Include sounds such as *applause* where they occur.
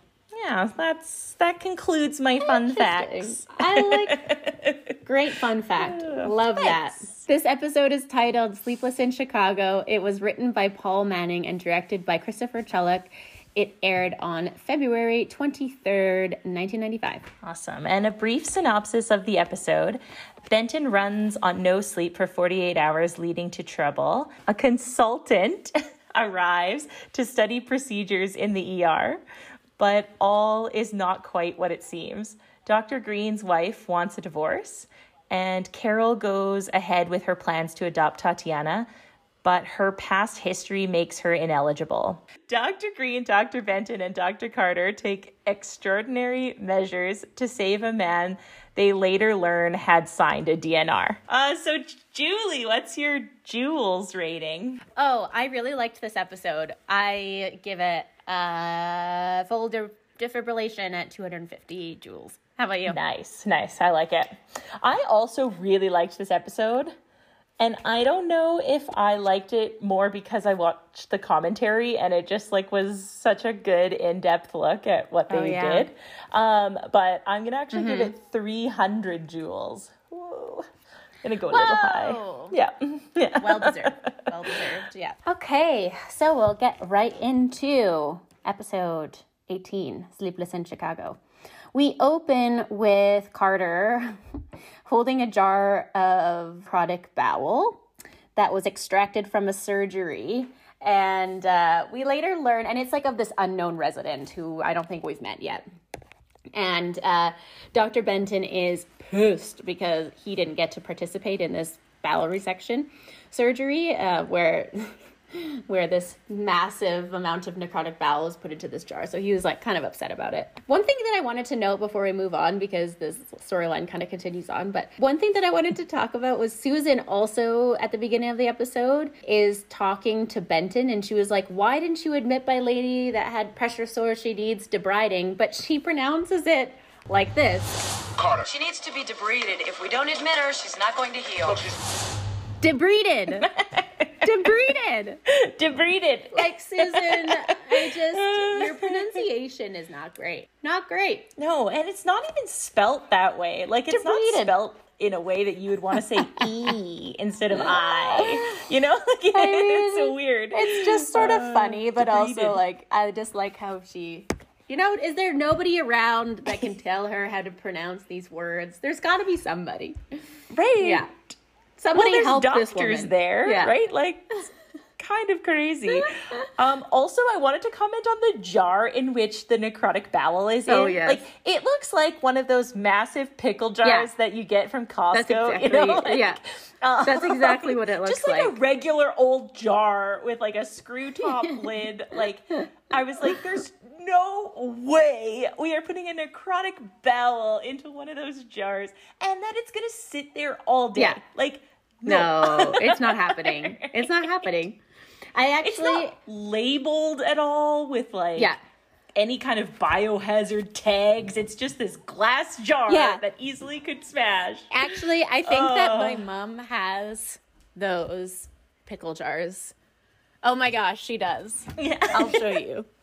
yeah, that's that concludes my fun facts. I like *laughs* great fun fact. Love that. This episode is titled Sleepless in Chicago. It was written by Paul Manning and directed by Christopher Chulack. It aired on February 23rd, 1995. Awesome. And a brief synopsis of the episode Benton runs on no sleep for 48 hours, leading to trouble. A consultant *laughs* arrives to study procedures in the ER, but all is not quite what it seems. Dr. Green's wife wants a divorce, and Carol goes ahead with her plans to adopt Tatiana. But her past history makes her ineligible. Dr. Green, Dr. Benton, and Dr. Carter take extraordinary measures to save a man they later learn had signed a DNR. Uh, so, Julie, what's your Jules rating? Oh, I really liked this episode. I give it a full de- defibrillation at 250 joules. How about you? Nice, nice. I like it. I also really liked this episode. And I don't know if I liked it more because I watched the commentary and it just like was such a good in-depth look at what they Oh, yeah. Mm-hmm. did. Um, but I'm gonna actually give it 300 joules. Whoa. Gonna go a little high. Yeah. *laughs* yeah. Well deserved. Well deserved. Yeah. Okay, so we'll get right into episode 18 Sleepless in Chicago. We open with Carter holding a jar of product bowel that was extracted from a surgery. And uh, we later learn, and it's like of this unknown resident who I don't think we've met yet. And uh, Dr. Benton is pissed because he didn't get to participate in this bowel resection surgery, uh, where *laughs* *laughs* where this massive amount of necrotic bowel was put into this jar. So he was like kind of upset about it. One thing that I wanted to note before we move on, because this storyline kind of continues on, but one thing that I wanted to talk about was Susan also at the beginning of the episode is talking to Benton and she was like, Why didn't you admit my lady that had pressure sore she needs debriding? But she pronounces it like this Carter. She needs to be debrided. If we don't admit her, she's not going to heal. debrided. *laughs* debrided. Debrided. Like Susan, I just *laughs* your pronunciation is not great. Not great. No, and it's not even spelt that way. Like it's Debrided. not spelt in a way that you would want to say *laughs* e instead of i. You know, *laughs* like I it's so weird. It's just sort of Uh, funny, but also like I just like how she you know, is there nobody around that can tell her how to pronounce these words? There's got to be somebody. right. Yeah. Well, Somebody there's help doctors this woman. there, Yeah. right? Like, kind of crazy. Um, also, I wanted to comment on the jar in which the necrotic bowel is Oh, in. yes. Like, it looks like one of those massive pickle jars Yeah. that you get from Costco. That's exactly you know? *laughs* Like, yeah. uh, That's exactly what it *laughs* looks like. just like, a regular old jar with like a screw top *laughs* lid. Like, I was like, there's no way we are putting a necrotic bowel into one of those jars and that it's gonna sit there all day. Yeah. Like, No, it's not happening. It's not happening. I It's actually not labeled at all with like Yeah. any kind of biohazard tags. It's just this glass jar Yeah. that easily could smash. Actually, I think that my mom has those pickle jars. Oh my gosh, she does. Yeah. I'll show you.